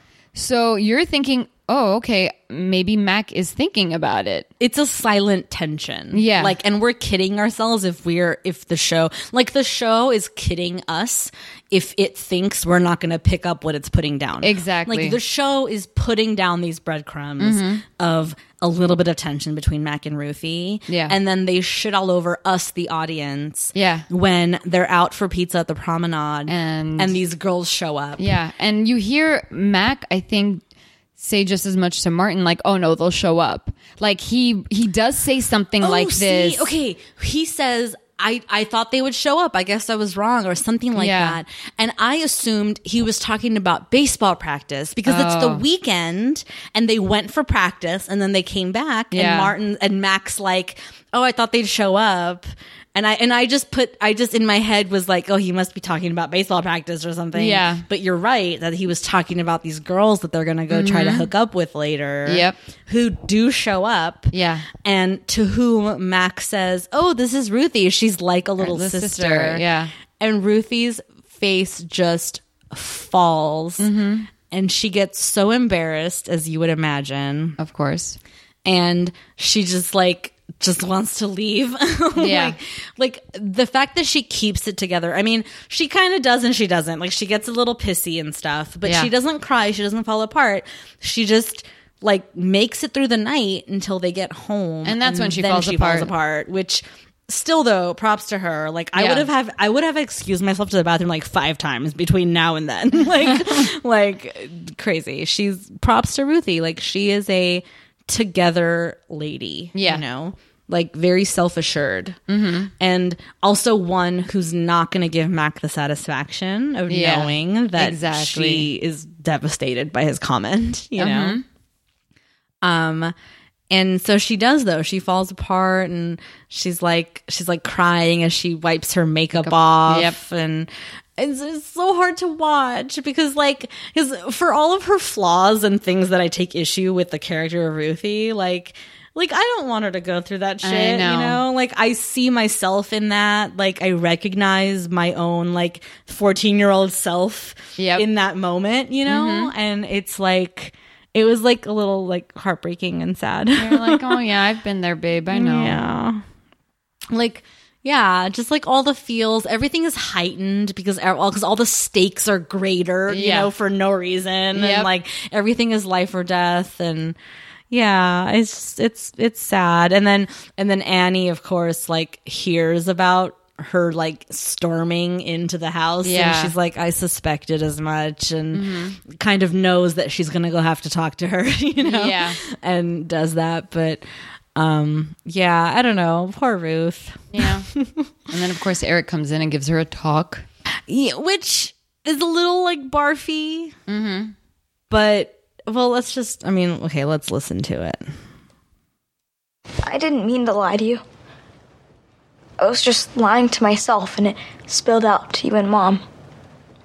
So you're thinking, "Oh, okay, maybe Mac is thinking about it." it's a silent tension. Yeah. Like, and we're kidding ourselves if we're, if the show, like, the show is kidding us if it thinks we're not going to pick up what it's putting down. Exactly. Mm-hmm. Like, the show is putting down these breadcrumbs of a little bit of tension between Mac and Ruthie. Yeah. And then they shit all over us, the audience. Yeah. When they're out for pizza at the promenade And- and these girls show up. Yeah, and you hear Mac, I think say just as much to Martin like, "Oh no, they'll show up." Like he he does say something Oh, like see, this. Okay, he says I, I thought they would show up. I guess I was wrong or something like Yeah. that. And I assumed he was talking about baseball practice because it's Oh. the weekend and they went for practice and then they came back Yeah. and Martin and Max like, "Oh, I thought they'd show up." And I and I just put I just in my head was like, "Oh, he must be talking about baseball practice or something." Yeah. But you're right that he was talking about these girls that they're going to go try to hook up with later. Mm-hmm. Yep. Who do show up. Yeah. And to whom Max says, Oh, this is Ruthie. She's like a little Little sister. sister, yeah. And Ruthie's face just falls. Mm-hmm. And she gets so embarrassed, as you would imagine. Of course. And she just like, just wants to leave. Yeah. like, like the fact that she keeps it together. I mean, she kind of does and she doesn't. Like she gets a little pissy and stuff, but Yeah. she doesn't cry. She doesn't fall apart. She just like makes it through the night until they get home, And that's when she then falls apart. apart, which. Still though, props to her. Like I Yeah. would have, have I would have excused myself to the bathroom like five times between now and then. like like crazy. She's props to Ruthie. Like she is a together lady. Yeah. You know? Like very self assured. Mm-hmm. And also one who's not gonna give Mac the satisfaction of Yeah. knowing that Exactly. Mm-hmm. she is devastated by his comment, you know? Um and so she does though. She falls apart and she's like she's like crying as she wipes her makeup off Yep. and it's, it's so hard to watch because like his for all of her flaws and things that I take issue with the character of Ruthie, like like I don't want her to go through that shit, know. you know? Like I see myself in that, like I recognize my own like 14-year-old self Yep. in that moment, you know? And it's like it was like a little like heartbreaking and sad. You're like, oh yeah, I've been there, babe. I know. Yeah. Like, yeah, just like all the feels, everything is heightened because all because all the stakes are greater, you Yeah. know, for no reason, Yep. and like everything is life or death, and yeah, it's just- it's it's sad. And then and then Annie, of course, like hears about her like storming into the house, Yeah. Mm-hmm. and she's like, I suspected as much, and kind of knows that she's gonna go have to talk to her, you know, Yeah. and does that, but. Um, yeah, I don't know. Poor Ruth. Yeah. and then of course Eric comes in and gives her a talk. Yeah, which is a little like barfy. Mm-hmm. But, well, let's just, I mean, okay, let's listen to it. I didn't mean to lie to you. I was just lying to myself and it spilled out to you and Mom.